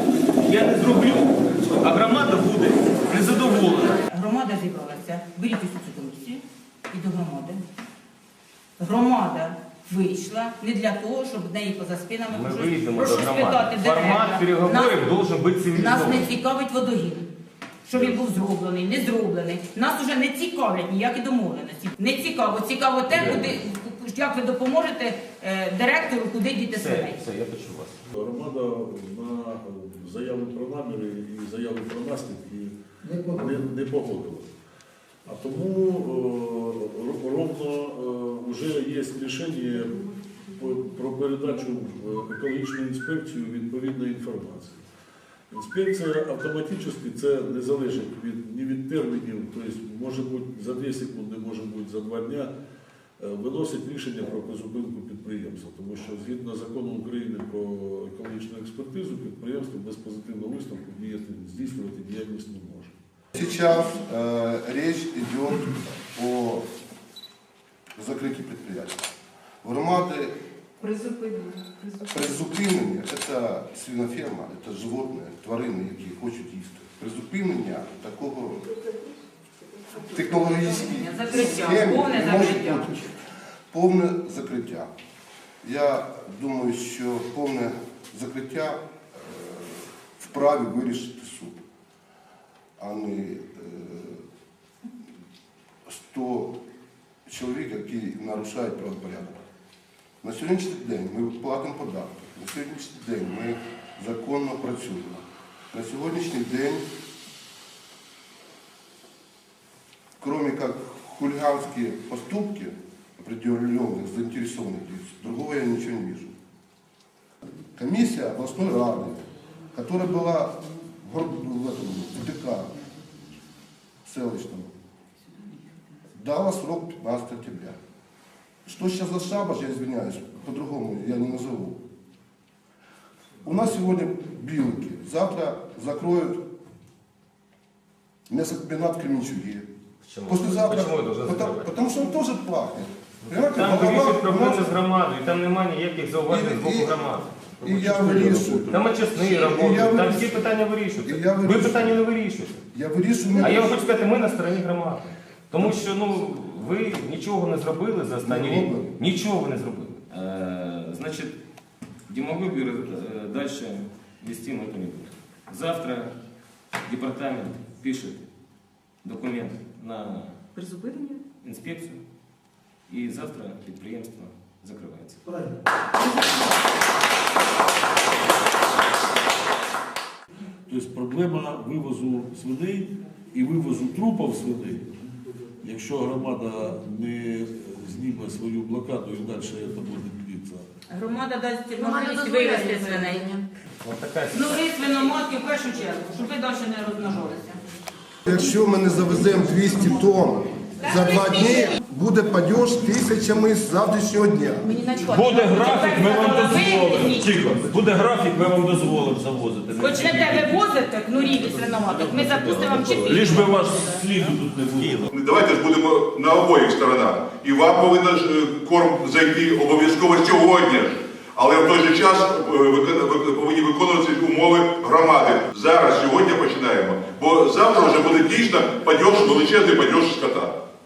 я не зроблю, а громада буде незадоволена. Громада зібралася, беріть усю цю комісію і до громади. Громада вийшла не для того, щоб в неї поза спинами Ми щось- вийдемо про до щось громади. питати Формат директора. переговорів Нас- должен бути Нас цивілізований. не цікавить водогін. Що він був зроблений, не зроблений. Нас уже не цікавлять ніякі домовленості. Не цікаво. Цікаво те, куди як ви допоможете е, директору, куди діти Все, свиней. все, я почув вас. Громада на заяви про наміри і заяви про наслідки не, не погодила. А тому е, ровно вже є рішення про передачу в екологічну інспекцію відповідної інформації. Інспекція автоматично це не залежить від, ні від термінів, тобто може бути за 2 секунди, може бути за 2 дня, е, Е, виносить рішення про призупинку підприємства, тому що згідно закону України про екологічну експертизу, підприємство без позитивного висновку діяти, здійснювати діяльність не може. Сейчас е, э, речь идет о закрытии предприятия. Громады призупинення це свиноферма, це животне, тварини, які хочуть їсти. Призупинення такого технологічної Закриття, схеми повне закриття. бути. Повне закриття. Я думаю, що повне закриття е, вправі вирішити суд, а не е, 100 чоловік, які нарушають правопорядок. На сьогоднішній день ми платимо податки, на сьогоднішній день ми законно працюємо. На сьогоднішній день, кроме как хулиганские поступки определенных заинтересованных лиц, другого я ничего не вижу. Комиссия областной рады, которая была в в этом, в ДК селищном, дала срок 15 октября. Что сейчас за шабаш, я извиняюсь, по-другому я не назову. У нас сегодня билки, завтра закроют мясокомбинат в Кременчуге. Почему? Послезавтра. Ну, почему я потому, потому что он тоже платит. Понимаете, Там вирішують проблеми з громадою, там немає ніяких зауважень з боку громади. І я вирішую. Там очисні роботи, там всі питання І вирішуються. Ви вирішу. питання не вирішуєте. Я вирішую. А я вам хочу сказати, ми на стороні громади. Тому що ну, ви нічого не зробили за останній рік. Нічого. Не зробили. Е, э, Значит, демагогию э, е, дальше вести мы это. Завтра департамент пише документи на Призупинення? інспекцію, і завтра підприємство закривається. Тобто проблема вивозу свиней і вивозу трупів свиней, якщо громада не зніме свою блокаду і далі це буде длитися, Громада дасть можливість вивезти свиней. Ну, ви свиноматки в першу чергу, щоб ви далі не розмножалися. Якщо ми не завеземо 200 тонн за два дні, буде падеж тисячами з завтрашнього дня. Буде графік, ми вам дозволимо. Тихо. Буде графік, ми вам дозволимо завозити. Почнете вивозити кнурів і свиноматок, ми запустимо вам чотири. Ліж би ваш сліду тут не було. Давайте ж будемо на обох сторонах. І вам повинен корм зайти обов'язково сьогодні. Але в той же час е, повинні виконувати умови громади. Зараз, сьогодні починаємо. Бо завтра вже буде дійсно падеж, величезний падеж скота.